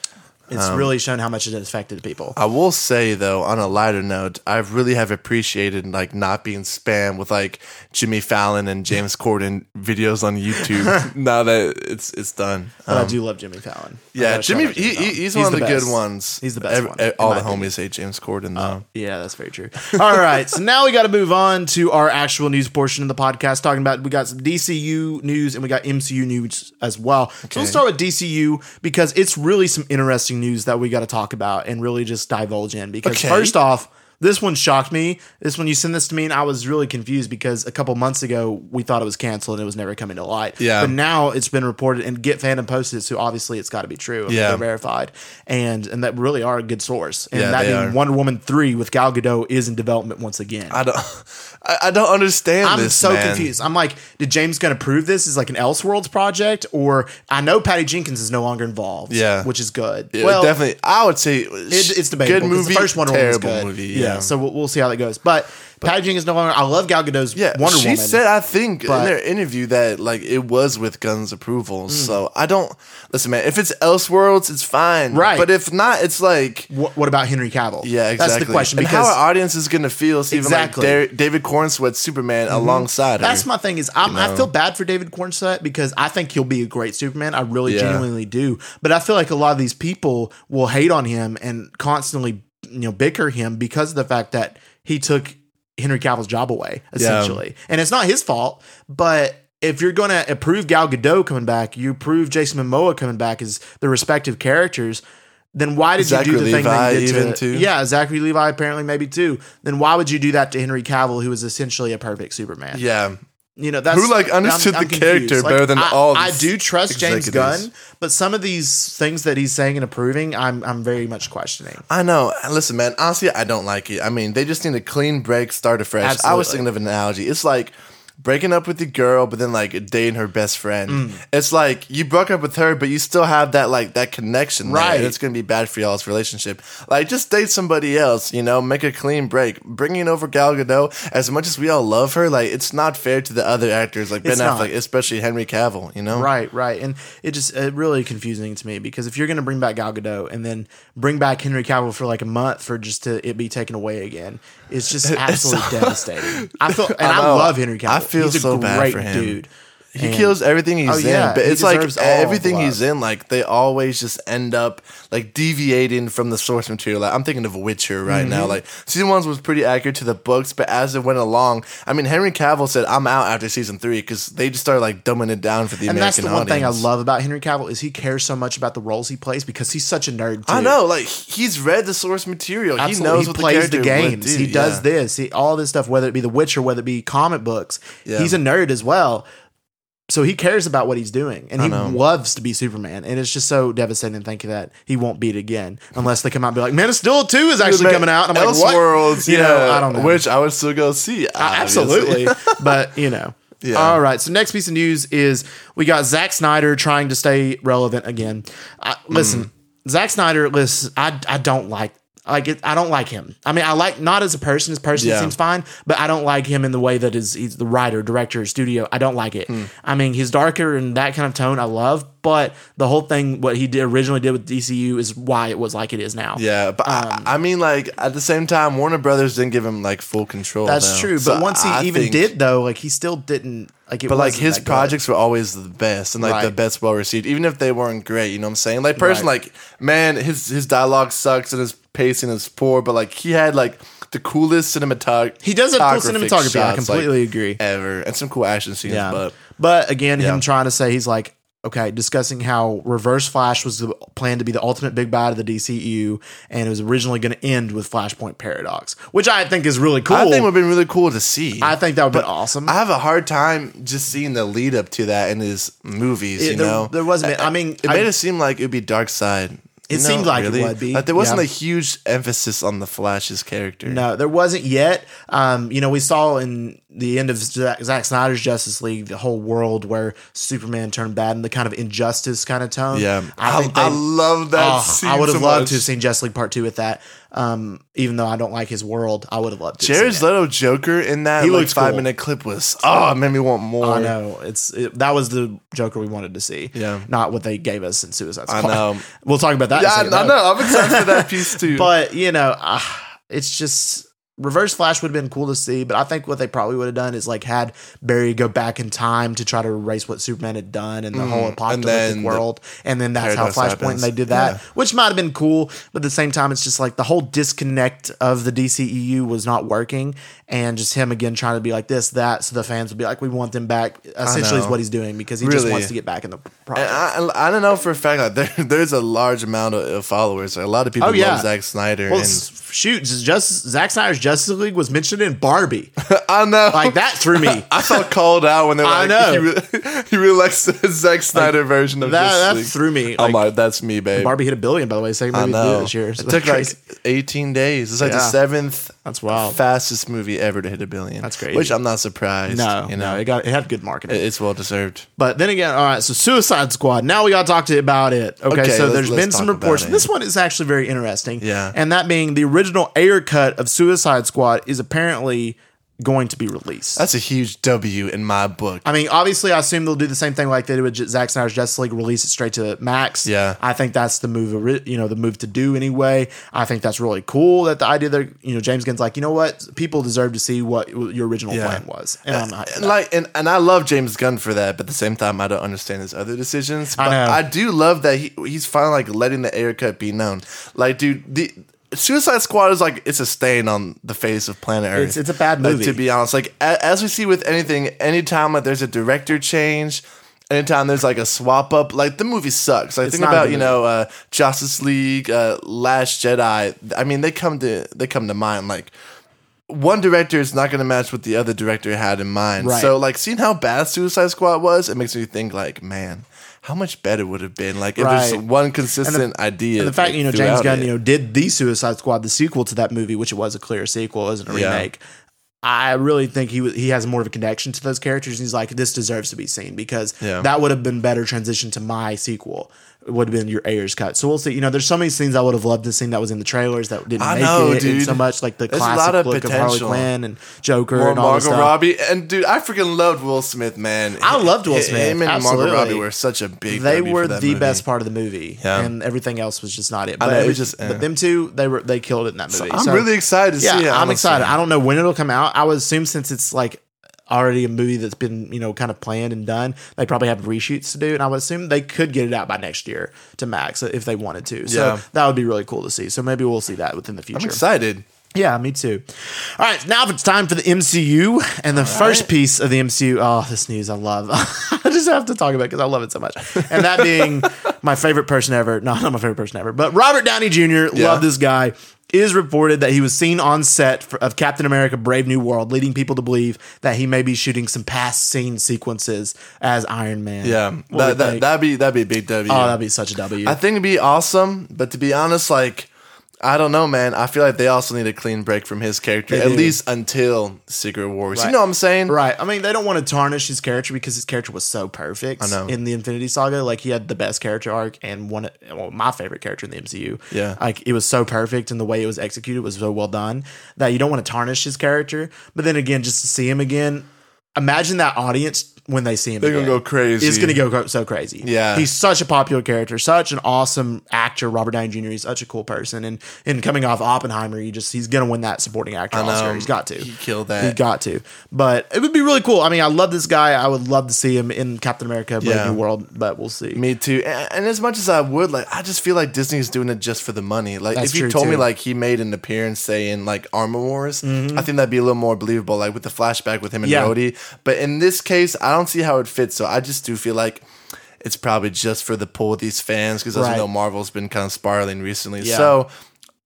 It's really shown how much it affected people. I will say though, on a lighter note, I really have appreciated like not being spam with like Jimmy Fallon and James Corden videos on YouTube. now that it's it's done, But Oh, I do love Jimmy Fallon. I um, yeah, gotta shout Jimmy, out Jimmy he, he- Fallon. he's, one of the, best. good ones. eh, He's the best one, in all my Oh. the homies hate James Corden though. Yeah, that's very true. All right, so now we got to move on to our actual news portion of the podcast, talking about we got some DCU news and we got MCU news as well. So let's start with DCU because it's really some interesting news that we got to talk about and really just divulge in. Because Okay. first off, this one shocked me. This one you sent this to me and I was really confused because a couple months ago we thought it was canceled and it was never coming to light. Yeah. but now it's been reported and Get Fandom posted it, so obviously it's got to be true. I mean, Yeah. they're verified and and that really are a good source. And Yeah, that they being are. Wonder Woman three with Gal Gadot is in development once again. I don't, I, I don't understand. I'm this, so man. confused. I'm like, did James Gunn approve this as like an Elseworlds project, or I know Patty Jenkins is no longer involved. Yeah. which is good. Yeah, well, definitely, definitely, I would say it, it's debatable. Good 'cause movie, The first Wonder Woman was terrible good. movie. yeah. Yeah, so we'll, we'll see how that goes. But, Patty Jenkins no longer. I love Gal Gadot's Yeah, Wonder she Woman. said I think but- Mm. in their interview that like it was with Gunn's approval. So I don't listen, man. If it's Elseworlds, it's fine, Right. But if not, it's like what, what about Henry Cavill? yeah, exactly. That's the question. And Because how our audience is gonna feel, Stephen, Exactly. Mm-hmm. like Da- David Cornsweet Superman alongside That's her. my thing is I'm, I feel bad for David Cornsett because I think he'll be a great Superman. I really Yeah. genuinely do. But I feel like a lot of these people will hate on him and constantly you know bicker him because of the fact that he took Henry Cavill's job away essentially. And it's not his fault, but if you're going to approve Gal Gadot coming back, you approve Jason Momoa coming back as the respective characters, then why did you do Zachary the thing that you Levi did even to, too? Yeah, Zachary Levi apparently maybe too. Then why would you do that to Henry Cavill, who is essentially a perfect Superman? yeah, You know, that's Who, like, understood the character better than I, all the I do trust James executives. Gunn, but some of these things that he's saying and approving, I'm I'm very much questioning. I know. And Listen, man. Honestly, I don't like it. I mean, they just need a clean break, start afresh. I was Absolutely. thinking of an analogy. It's like breaking up with your girl, but then like dating her best friend. Mm. It's like you broke up with her, but you still have that like that connection, right? Right. it's gonna be bad for y'all's relationship. Like, just date somebody else. You know, make a clean break. Bringing over Gal Gadot, as much as we all love her, like it's not fair to the other actors, like Ben It's not. Affleck, especially Henry Cavill. You know, Right, right, and it just uh, really confusing to me because if you're going to bring back Gal Gadot and then bring back Henry Cavill for like a month for just to it be taken away again, it's just absolutely devastating. I feel, and I, know. love Henry Cavill. I feel he's a so great bad for him. dude. He And- kills everything he's Oh, yeah, in, but he it's like e, deserves all the everything love. he's in, like they always just end up like deviating from the source material. Like I'm thinking of Witcher right now. Mm-hmm. Like season one was pretty accurate to the books, but as it went along, I mean, Henry Cavill said, "I'm out after season three because they just started like dumbing it down for the and American that's the one thing I audience. love about Henry Cavill is he cares so much about the roles he plays because he's such a nerd. Too. I know, like he's read the source material. Absolutely. He knows what plays the, the, character would games. do. he does Yeah. this. He all this stuff, whether it be The Witcher, whether it be comic books. Yeah. He's a nerd as well. So he cares about what he's doing and he know. loves to be Superman. And it's just so devastating to think that he won't beat again unless they come out and be like, Man of Steel 2 is actually Man, coming out. And I'm like, what? Elseworlds, You yeah, know, I don't know. Which I would still go see. Uh, absolutely. but you know. Yeah. All right. So next piece of news is we got Zack Snyder trying to stay relevant again. I, listen, Mm. Zack Snyder. Listen, I I don't like like it, I don't like him. I mean, I like not as a person. As a person Yeah. seems fine, but I don't like him in the way that is he's the writer, director, studio. I don't like it. Hmm. I mean, he's darker and that kind of tone I love, but the whole thing what he did originally did with DCU is why it was like it is now. Yeah, but Um, I, I mean, like at the same time, Warner Brothers didn't give him like full control. That's though. true, but So once he I even think- did though, like he still didn't like it. but like wasn't his that good. projects were always the best and like the Right. best well received, even if they weren't great. You know what I'm saying? Like person, like man, his his dialogue sucks and his pacing is poor, but like he had like the coolest cinematography. He does have cool cinematography. I completely agree. Ever and some cool action scenes, Yeah. but. But, again, him trying to say he's like, okay, discussing how Reverse Flash was the plan to be the ultimate big bad of the DCU, and it was originally going to end with Flashpoint Paradox, which I think is really cool. I think it would have been really cool to see. I, that would be awesome. have a hard time just seeing the lead up to that in his movies. It- you there, know, there wasn't. I, mean, It I- made it seem like it would be Dark Side. It seemed like it would be, Like there wasn't yeah. a huge emphasis on the Flash's character. no, there wasn't yet. Um, you know, we saw in the end of Zack Zack Snyder's Justice League, the whole world where Superman turned bad and the kind of injustice kind of tone. Yeah, I, think they, I love that. Oh, scene I would have so loved much. to have seen Justice League Part Two with that. Um, even though I don't like his world, I would have loved to. have Jared seen it. Leto Joker in that He like looks five cool. minute clip was oh it made me want more. I know it's it, that was the Joker we wanted to see. Yeah. not what they gave us in Suicide I Squad. know. We'll talk about that. in a Yeah, I second, know. though. I'm excited for that piece too. But you know, uh, it's just Reverse Flash would have been cool to see, but I think what they probably would have done is like had Barry go back in time to try to erase what Superman had done and the whole apocalyptic Mm, then the world, and then that's how paradox Flashpoint and happens. they did that, Yeah. which might have been cool. But at the same time, it's just like the whole disconnect of the DCEU was not working, and just him again trying to be like this, that, so the fans would be like, we want them back. Essentially, is know. what he's doing because he just Really. wants to get back in the And project. I, I don't know for a fact that there, there's a large amount of of followers. A lot of people Oh, yeah. love Zack Snyder. Well, and, s- shoot, just Zack Snyder's Justice League was mentioned in Barbie. I know. like that threw me. that I felt called out when they were I like, know. He, really, he really likes the Zack Snyder version of that this. threw me. I'm Like, like, that's me, babe. Barbie hit a billion, by the way. Second I movie to do know. it this year. So it took like crazy. 18 days. It's like the Yeah. seventh That's wild. fastest movie ever to hit a billion. That's great. crazy. Which I'm not surprised. no, you no, know, it got it had good marketing. It- it's well deserved. But then again, all right. So Suicide Squad. Now we got to talk to you about it. Okay. Okay, so let's- there's let's been some talk about reports. it. This one is actually very interesting. Yeah. And that being the original air cut of Suicide Squad is apparently going to be released. That's a huge W in my book. I mean, obviously, I assume they'll do the same thing like they did with J- Zack Snyder's Justice League, release it straight to Max. Yeah. I think that's the move. ori- You know, the move to do anyway. I think that's really cool that the idea that you know James Gunn's like, you know what, people deserve to see what your original Yeah. plan was, and I'm not. and Eh, like and, and I love James Gunn for that, but at the same time I don't understand his other decisions. But know. I do love that he, he's finally like letting the air cut be known. Like, dude, the Suicide Squad is like it's a stain on the face of planet Earth. It's- it's a bad Like, movie. to be honest. Like a, as we see with anything, anytime that there's a director change. Anytime there's like a swap up, like the movie sucks. Like think not a about good you know uh, Justice League, uh, Last Jedi. I mean they come to they come to mind like one director is not going to match what the other director had in mind. Right. So, like, seeing how bad Suicide Squad was, it makes me think, like, man, how much better would it have been? Like, if Right. there's one consistent idea. And the fact like, you know James throughout Gunn, it. you know, did the Suicide Squad, the sequel to that movie, which it was a clear sequel, it wasn't a Yeah. remake. I really think he was- he has more of a connection to those characters. He's like, this deserves to be seen because Yeah. that would have been better transition to my sequel. It would have been your Ayers cut. So we'll see. You know, there's so many scenes I would have loved to seen that was in the trailers that didn't I make know, it. And dude. so much like the There's a classic lot of look of Harley potential. Quinn and Joker Or and all this Margot stuff. Robbie. And, dude, I freaking loved Will Smith, man. I loved Will Him- Smith, Him and absolutely. Margot Robbie were such a big they W for were the that movie. best part of the movie, Yeah. and everything else was just not it. But, know, it every- was just, eh. but them two, they were they killed it in that movie. I'm So- really excited to yeah, see it. I'm honestly. excited. I don't know when it'll come out. I would assume since it's like already a movie that's been you know kind of planned and done, they probably have reshoots to do, and I would assume they could get it out by next year to Max if they wanted to. So Yeah. that would be really cool to see. So maybe we'll see that within the I'm future. excited. Yeah, me too. All right, now it's time for the MCU and the first piece of the MCU. Oh, this news I love. I just have to talk about it because I love it so much. And that being my favorite person ever. No, not my favorite person ever, but Robert Downey Jr. Yeah. Love this guy. Is reported that he was seen on set for, of Captain America: Brave New World, leading people to believe that he may be shooting some past scene sequences as Iron Man. Yeah. What do you That, that, think? that'd, be, that'd be a big W. oh, that'd be such a W. I think it'd be awesome, but to be honest, like I don't know, man. I feel like they also need a clean break from his character, at do. least until Secret Wars. Right. You know what I'm saying? Right. I mean, they don't want to tarnish his character because his character was so perfect know. in the Infinity Saga. Like he had the best character arc and one, well, my favorite character in the MCU. Yeah. Like it was so perfect and the way it was executed was so well done that you don't want to tarnish his character. But then again, just to see him again, imagine that audience when they see him. They're gonna again. go crazy. It's gonna go cra- so crazy. Yeah. he's such a popular character, such an awesome actor. Robert Downey Jr. is such a cool person, and and coming off Oppenheimer, you just he's gonna win that supporting actor Oscar. He's got to. Um, He killed that. He got to. But it would be really cool. I mean, I love this guy. I would love to see him in Captain America: Brave Yeah. New World, but we'll see. Me too. And, and as much as I would, like, I just feel like Disney's doing it just for the money. Like, That's if you true, told me, too. Mm-hmm. like, he made an appearance, say, in, like, Armor Wars, I think that'd be a little more believable, like, with the flashback with him and Yeah. Rhodey. But in this case, I don't see how it fits. So I just do feel like it's probably just for the pull of these fans because, as Right. you know, Marvel's been kind of spiraling recently. Yeah. So